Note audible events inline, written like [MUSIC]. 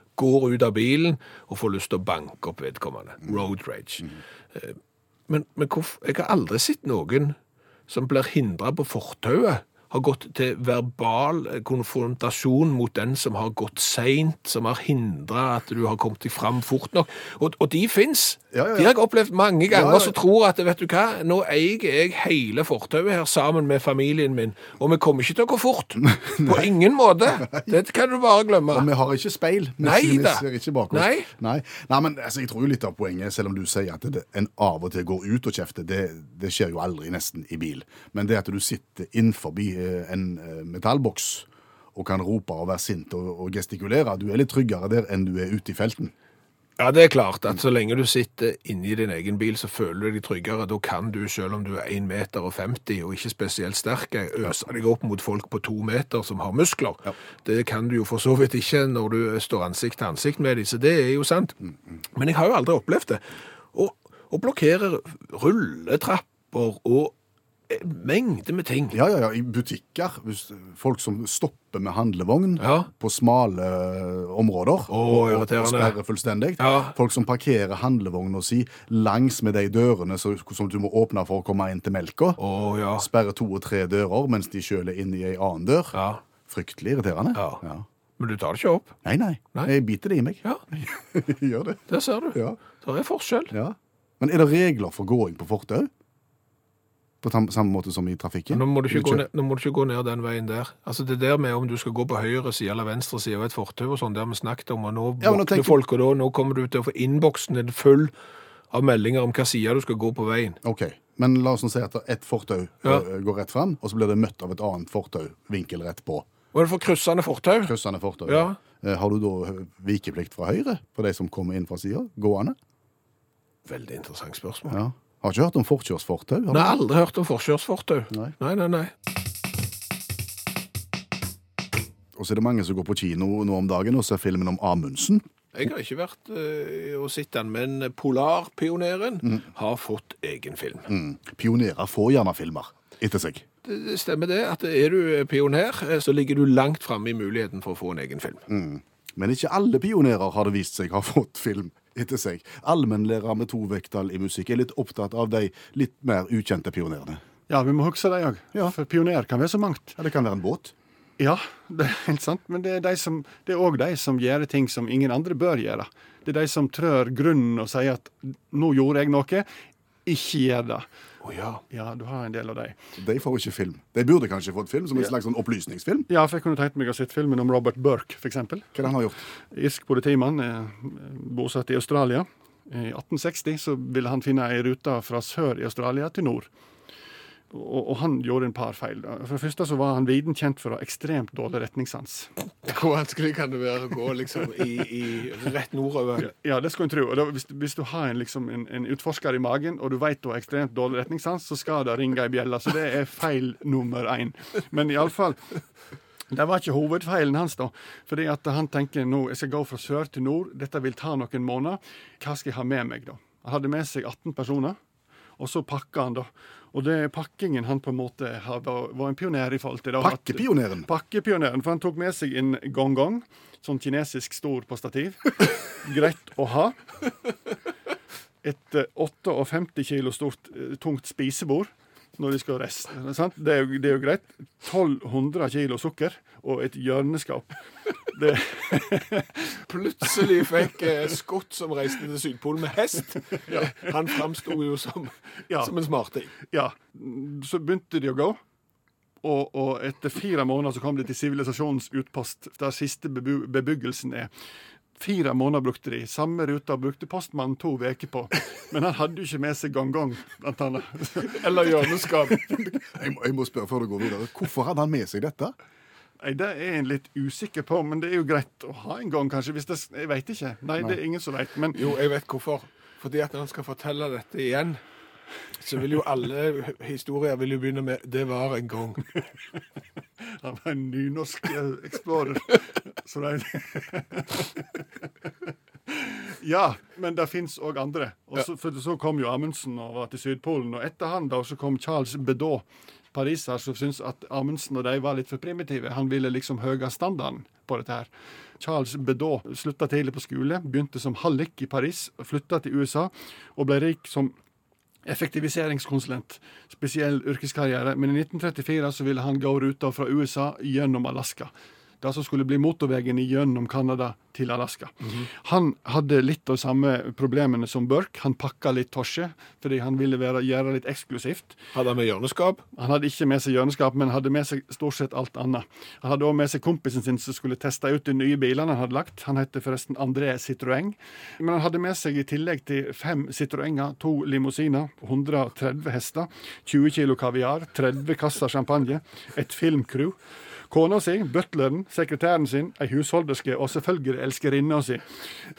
går ut av bilen og får lyst til å banke opp vedkommende. Road rage. Eh, Men, men hvorf- jeg har aldri sett noen som blir hindra på fortauet, har gått til verbal konfrontasjon mot den som har gått seint, som har hindra at du har kommet deg fram fort nok. Og, og de fins. Ja, ja, ja. De har jeg opplevd mange ganger Ja, ja. som tror at vet du hva, nå eier jeg hele fortauet her sammen med familien min, og vi kommer ikke til å gå [LAUGHS] fort. På ingen måte. Det kan du bare glemme. Og vi har ikke speil. Vi- Nei vi da. ser ikke bak oss. Nei. Nei. Nei, men altså, jeg tror jo litt av poenget, selv om du sier at det, en av og til går ut og kjefter, det, det skjer jo aldri nesten i bil. Men det at du sitter innenfor eh, en eh, metallboks og kan rope og være sint og, og gestikulere, du er litt tryggere der enn du er ute i felten. Ja, det er klart at så lenge du sitter inni din egen bil, så føler du deg tryggere. Da kan du, selv om du er 1 meter og 50 og ikke spesielt sterk, eh, øse deg opp mot folk på to meter som har muskler. Det kan du jo for så vidt ikke når du står ansikt til ansikt med dem, så det er jo sant. Men jeg har jo aldri opplevd det. Og, og blokkerer rulletrapper og eh, mengder med ting. Ja, ja, ja, i butikker, hvis folk som stopper med handlevogn Ja. på smale eh, områder og- og irriterende. sperrer fullstendig. Ja. Folk som parkerer handlevogna si langs med de dørene så, som du må åpne for å komme inn til melka. Å ja. Sperrer to og tre dører mens de sjøl er inne i ei annen dør. ja. Fryktelig irriterende. Ja. Men du tar det ikke opp. Nei, nei, Nei. Jeg biter det i meg. Ja, [LAUGHS] Gjør det. det ser du. Ja. Det er forskjell. ja. Men er det regler for gåing på fortau? På tam- samme måte som i trafikken? Nå må, du ikke Kjø- gå ned, nå må du ikke gå ned den veien der. Altså Det der med om du skal gå på høyre side eller venstre side av et fortau og sånn, det har vi snakket om, og nå Ja, men nå våkner tenker- folk, og da, nå kommer du til å få innboksen din full av meldinger om hva side du skal gå på veien. Ok, men la oss nå si at ett fortau Ja. ø, går rett fram, og så blir det møtt av et annet fortau vinkelrett på. Og det får kryssende fortau. Kryssende fortau. Ja. Eh, Har du da ø, vikeplikt fra høyre for de som kommer inn fra sida? Gående? Veldig interessant spørsmål. Ja. Har ikke hørt om forkjørsfortau. Nei, har du? jeg har aldri hørt om forkjørsfortau. Nei. nei, nei. nei. Og så er det mange som går på kino nå om dagen og ser filmen om Amundsen. Jeg har ikke vært eh, og sett den, men Polarpioneren har fått egen film. Mm. Pionerer får gjerne filmer etter seg. Det det stemmer det, at er du pioner, eh, så ligger du langt framme i muligheten for å få en egen film. Mm. Men ikke alle pionerer har det vist seg har [LAUGHS] fått film etter seg. Allmennlærer med to vekttall i musikk er litt opptatt av de litt mer ukjente pionerene. Ja, vi må huske det òg. Ja. For pioner kan være så mangt. Ja, det kan være en båt. Ja, [LAUGHS] det er helt sant, men det er de som, det er òg de som gjør ting som ingen andre bør gjøre. Det er de som trør grunnen og sier at 'nå gjorde jeg noe', ikke gjør det. Å ja. Ja, du har en del av de. De får ikke film. De burde kanskje fått film, som en slags sånn opplysningsfilm. Ja, for jeg kunne tenkt meg å sett filmen om Robert Burke, f.eks. Hva er det han har gjort? Irsk politimann, eh, bosatt i Australia. I 1860 så ville han finne ei rute fra sør i Australia til nord. Og, og han gjorde en par feil. da. For det første så var han viden kjent for å ha ekstremt dårlig retningssans. Hvor vanskelig kan det være å gå liksom i, i rett nordover? Ja, det skulle en tro. Og da, hvis, hvis du har en, liksom, en, en utforsker i magen, og du vet du har ekstremt dårlig retningssans, så skal det ringe ei bjelle. Så det er feil nummer én. Men iallfall det var ikke hovedfeilen hans, da. Fordi at han tenker nå, jeg skal gå fra sør til nord, dette vil ta noen måneder. Hva skal jeg ha med meg, da? Han hadde med seg 18 personer, og så pakka han, da. Og det er pakkingen han på en måte har- var var en pioner i forhold til. da. At- Pakkepioneren? Pakkepioneren, for han tok med seg en gong-gong, sånn kinesisk stor på stativ. Greit å ha. Et eh, 58 kilo stort, eh, tungt spisebord når de skal rest. Sant? Det, er jo, det er jo greit. 1200 kilo sukker og et hjørneskap. Det, Plutselig fikk eh, Scott, som reiste til Sydpolen med hest, han framsto jo som, Ja. som en smarting. ja. Så begynte de å gå. Og, og etter fire måneder så kom de til sivilisasjonens utpost, der siste bebu bebyggelsen er. Fire måneder brukte de. Samme ruta brukte postmannen to uker på. Men han hadde jo ikke med seg gong-gong, blant annet. Eller hjørneskap. Jeg må, jeg må spørre før du går videre. Hvorfor hadde han med seg dette? Nei, Det er en litt usikker på, men det er jo greit å ha en gang, kanskje. hvis det, Jeg veit ikke. Nei, det er ingen som veit. Men Jo, jeg vet hvorfor. Fordi at når han skal fortelle dette igjen, så vil jo alle historier vil jo begynne med 'det var en gang'. han var en nynorsk eh, explorer. Så det er- [LAUGHS] Ja, men det fins òg andre. Og så, for så kom jo Amundsen og var til Sydpolen. Og etter han da, så kom Charles Bedaud, pariser, som syntes at Amundsen og de var litt for primitive. Han ville liksom høye standarden på dette her. Charles Bedaud slutta tidlig på skole, begynte som hallik i Paris, flytta til USA og ble rik som effektiviseringskonsulent. Spesiell yrkeskarriere, men i 1934 så ville han gå ruta fra USA gjennom Alaska. Det som skulle bli motorveien gjennom Canada til Alaska. Han hadde litt av samme problemene som Burke. Han pakka litt torske fordi han ville være, gjøre litt eksklusivt. Hadde han med hjørneskap? Han hadde ikke med seg hjørneskap, men hadde med seg stort sett alt annet. Han hadde også med seg kompisen sin som skulle teste ut de nye bilene han hadde lagt. Han heter forresten André Citroën. Men han hadde med seg i tillegg til fem Citroënger, to limousiner, 130 hester, 20 kilo kaviar, 30 kasser champagne, et filmcrew. Kona si, butleren, sekretæren sin, ei husholderske og selvfølgelig elskerinna si.